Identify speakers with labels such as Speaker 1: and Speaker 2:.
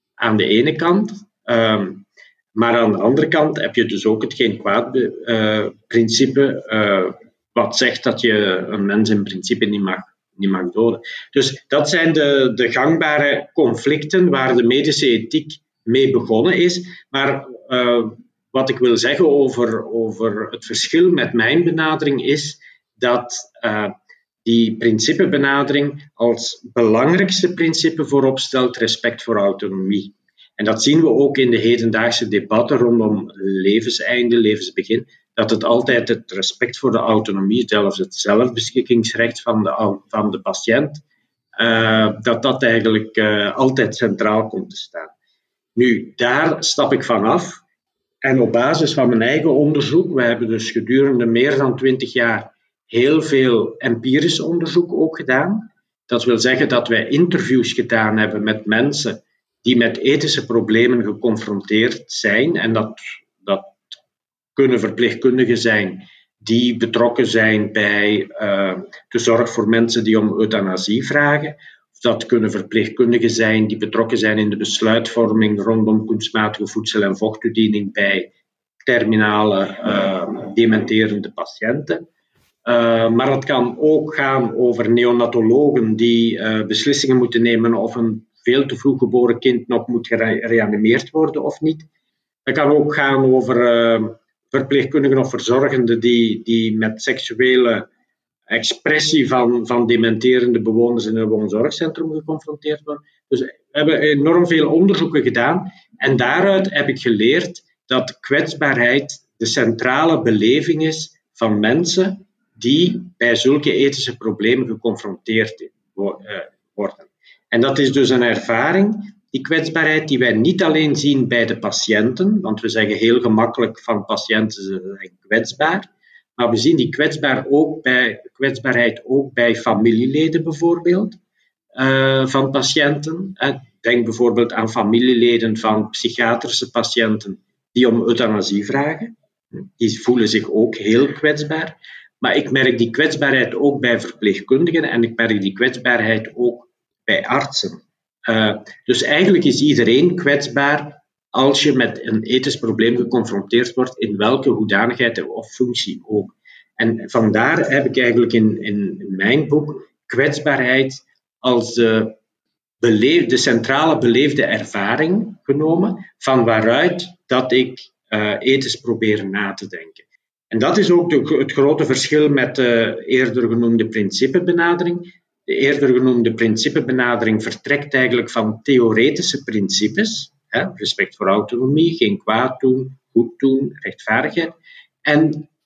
Speaker 1: aan de ene kant. Um, maar aan de andere kant heb je dus ook het geen kwaad uh, principe wat zegt dat je een mens in principe niet mag, doden. Dus dat zijn de, de gangbare conflicten waar de medische ethiek mee begonnen is. Maar uh, wat ik wil zeggen over, over het verschil met mijn benadering is dat uh, die principebenadering als belangrijkste principe voorop stelt respect voor autonomie. En dat zien we ook in de hedendaagse debatten rondom levenseinde, levensbegin dat het altijd het respect voor de autonomie, zelfs het zelfbeschikkingsrecht van de, van de patiënt, uh, dat dat eigenlijk uh, altijd centraal komt te staan. Nu, daar stap ik vanaf. En op basis van mijn eigen onderzoek, we hebben dus gedurende meer dan twintig jaar heel veel empirisch onderzoek ook gedaan. Dat wil zeggen dat wij interviews gedaan hebben met mensen die met ethische problemen geconfronteerd zijn. En dat, dat kunnen verpleegkundigen zijn die betrokken zijn bij uh, de zorg voor mensen die om euthanasie vragen. Dat kunnen verpleegkundigen zijn die betrokken zijn in de besluitvorming rondom kunstmatige voedsel- en vochttoediening bij terminale uh, dementerende patiënten. Uh, maar het kan ook gaan over neonatologen die beslissingen moeten nemen of een veel te vroeg geboren kind nog moet gereanimeerd worden of niet. Het kan ook gaan over verpleegkundigen of verzorgenden die, die met seksuele expressie van, van dementerende bewoners in een woonzorgcentrum geconfronteerd worden. Dus we hebben enorm veel onderzoeken gedaan en daaruit heb ik geleerd dat kwetsbaarheid de centrale beleving is van mensen die bij zulke ethische problemen geconfronteerd eh, worden. En dat is dus een ervaring die kwetsbaarheid die wij niet alleen zien bij de patiënten, want we zeggen heel gemakkelijk van patiënten zijn kwetsbaar, maar we zien die kwetsbaar ook bij, kwetsbaarheid ook bij familieleden bijvoorbeeld uh, van patiënten. Denk bijvoorbeeld aan familieleden van psychiatrische patiënten die om euthanasie vragen. Die voelen zich ook heel kwetsbaar. Maar ik merk die kwetsbaarheid ook bij verpleegkundigen en ik merk die kwetsbaarheid ook bij artsen. Uh, dus eigenlijk is iedereen kwetsbaar als je met een ethisch probleem geconfronteerd wordt, in welke hoedanigheid of functie ook. En vandaar heb ik eigenlijk in, in, mijn boek kwetsbaarheid als de, centrale beleefde ervaring genomen, van waaruit dat ik uh, ethisch proberen na te denken. En dat is ook het grote verschil met de eerder genoemde principebenadering. De eerder genoemde principebenadering vertrekt eigenlijk van theoretische principes. Hè, respect voor autonomie, geen kwaad doen, goed doen, rechtvaardigheid. En